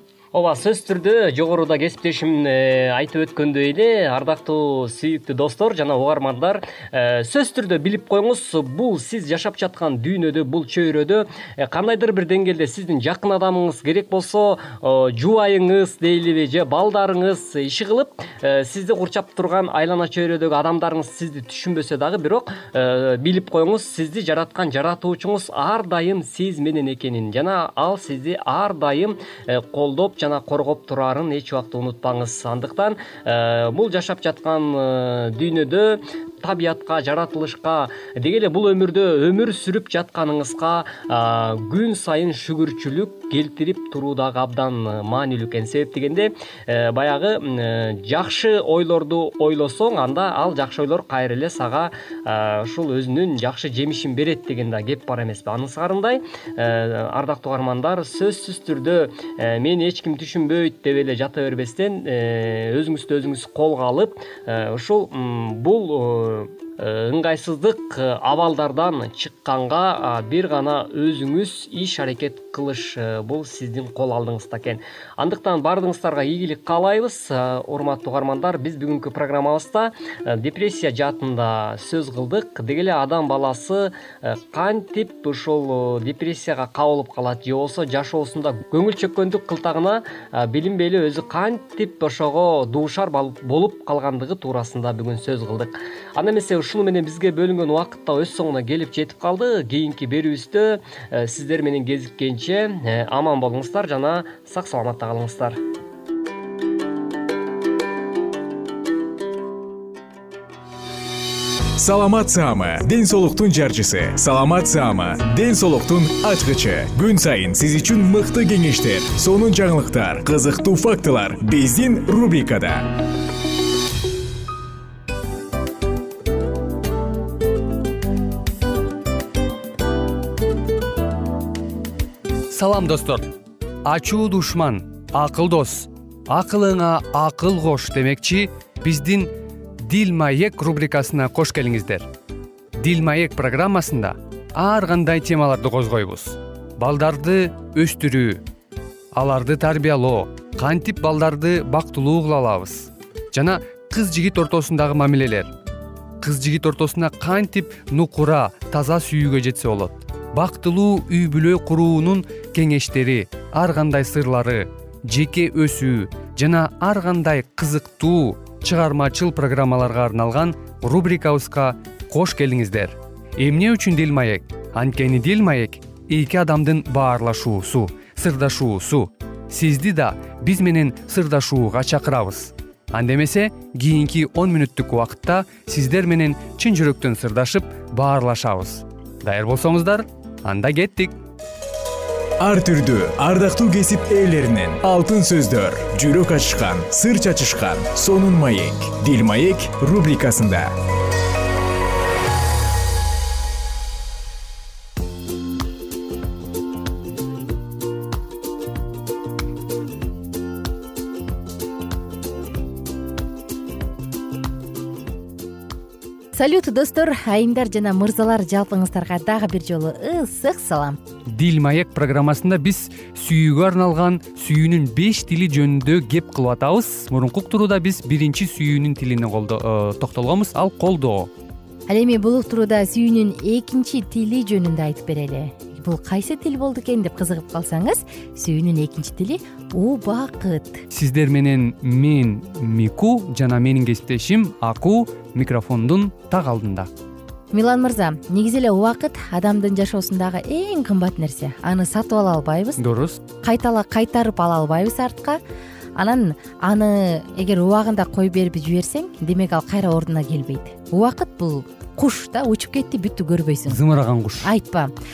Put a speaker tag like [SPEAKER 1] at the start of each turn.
[SPEAKER 1] ооба сөзсүз түрдө жогоруда кесиптешим э, айтып өткөндөй эле ардактуу сүйүктүү достор жана угармандар э, сөзсүз түрдө билип коюңуз. Бул сиз жашап жаткан дүйнөдө бул чөйрөдө э, кандайдыр бир деңгээлде сиздин жакын адамыңыз керек болсо жубайыңыз дейлиби же балдарыңыз иши кылып сизди курчап турган айлана чөйрөдөгү адамдарыңыз сизди түшүнбөсө дагы бирок билип коюңуз. Сизди жараткан жаратуучуңуз ар дайым сиз менен экенин. Жана ал сизди ар дайым колдоп жана коргоп турарын эч убакта унутпаңыз. Андыктан э, бул жашап жаткан э, дүйнөдө табиятка жаратылышка деги эле бул өмүрдө өмүр сүрүп жатканыңызга күн сайын шүгүрчүлүк келтирип туруу дагы абдан маанилүү экен. Себеп дегенде э, баягы жакшы ойлорду ойлосоң анда ал жакшы ойлор кайра эле сага ушул өзүнүн жакшы жемишин берет деген да кеп бар эмеспи. Э, ардактуу угармандар сөзсүз түрдө э, мени эч ким түшүнбөйт деп эле жата бербестен өзүңүздү өзүңүз колго алып ушул бул Э, ыңгайсыздык э, абалдардан чыкканга бир гана өзүңүз иш аракет кылыш э, бул сиздин кол алдыңызда экен. Андыктан баардыгыңыздарга ийгилик каалайбыз. Урматтуу угармандар биз бүгүнкү программабызда депрессия жаатында сөз кылдык. Деги эле адам баласы кантип ушул депрессияга кабылып калат? Же болбосо жашоосунда көңүл чөккөндүк кылтагына билинбей эле өзү кантип ошого дуушар болуп калгандыгы туурасында бүгүн сөз кылдык анда эмесе ушуну менен бизге бөлүнгөн убакыт да өз соңуна келип жетип калды. Кийинки берүүбүздө э, сиздер менен кезиккенче э, аман болуңуздар жана сак саламатта калыңыздар.
[SPEAKER 2] Саламат саама ден соолуктун жарчысы. Саламат саама ден соолуктун ачкычы. Күн сайын сиз үчүн мыкты кеңештер сонун жаңылыктар кызыктуу фактылар. Биздин рубрикада
[SPEAKER 3] салам достор. Ачуу душман акыл дос. Акылыңа акыл кош демекчи биздин дил маек рубрикасына кош келиңиздер. Дил маек программасында ар кандай темаларды козгойбуз. Балдарды өстүрүү аларды тарбиялоо кантип балдарды бактылуу кыла алабыз. Жана кыз жигит ортосундагы мамилелер кыз жигит ортосуна кантип нукура таза сүйүүгө жетсе болот. Бактылуу үй бүлө куруунун кеңештери ар кандай сырлары жеке өсүү жана ар кандай кызыктуу чыгармачыл программаларга арналган рубрикабызга кош келиңиздер. Эмне үчүн дил маек? Анткени дил маек эки адамдын баарлашуусу сырдашуусу. Сизди да биз менен сырдашууга чакырабыз. Анда эмесе кийинки он мүнөттүк убакытта сиздер менен чын жүрөктөн сырдашып баарлашабыз. Даяр болсоңуздар анда кеттик
[SPEAKER 2] ар түрдүү ардактуу кесип ээлеринен. Алтын сөздөр жүрөк ачышкан сыр чачышкан сонун маек. Дил маек рубрикасында
[SPEAKER 4] салют достор айымдар жана мырзалар жалпыңыздарга дагы бир жолу ысык салам.
[SPEAKER 3] Дил маек программасында биз сүйүүгө арналган сүйүүнүн беш тили жөнүндө кеп кылып атабыз. Мурунку уктурууда биз биринчи сүйүүнүн тилине э, токтолгонбуз. Ал колдоо.
[SPEAKER 4] Ал эми бул уктурууда сүйүүнүн экинчи тили жөнүндө айтып берели бул кайсы тил болду экен деп кызыгып калсаңыз сүйүүнүн экинчи тили убакыт
[SPEAKER 3] сиздер менен мен мику жана менин кесиптешим аку микрофондун так алдында.
[SPEAKER 4] Милан мырза негизи эле убакыт адамдын жашоосундагы эң кымбат нерсе. Аны сатып ала албайбыз.
[SPEAKER 3] Дурус
[SPEAKER 4] кайтала кайтарып ала албайбыз артка. Анан аны эгер убагында коюп берип жиберсең демек ал кайра ордуна келбейт. Убакыт бул куш да учуп кетти бүттү көрбөйсүң
[SPEAKER 3] зымыраган куш.
[SPEAKER 4] Айтпа.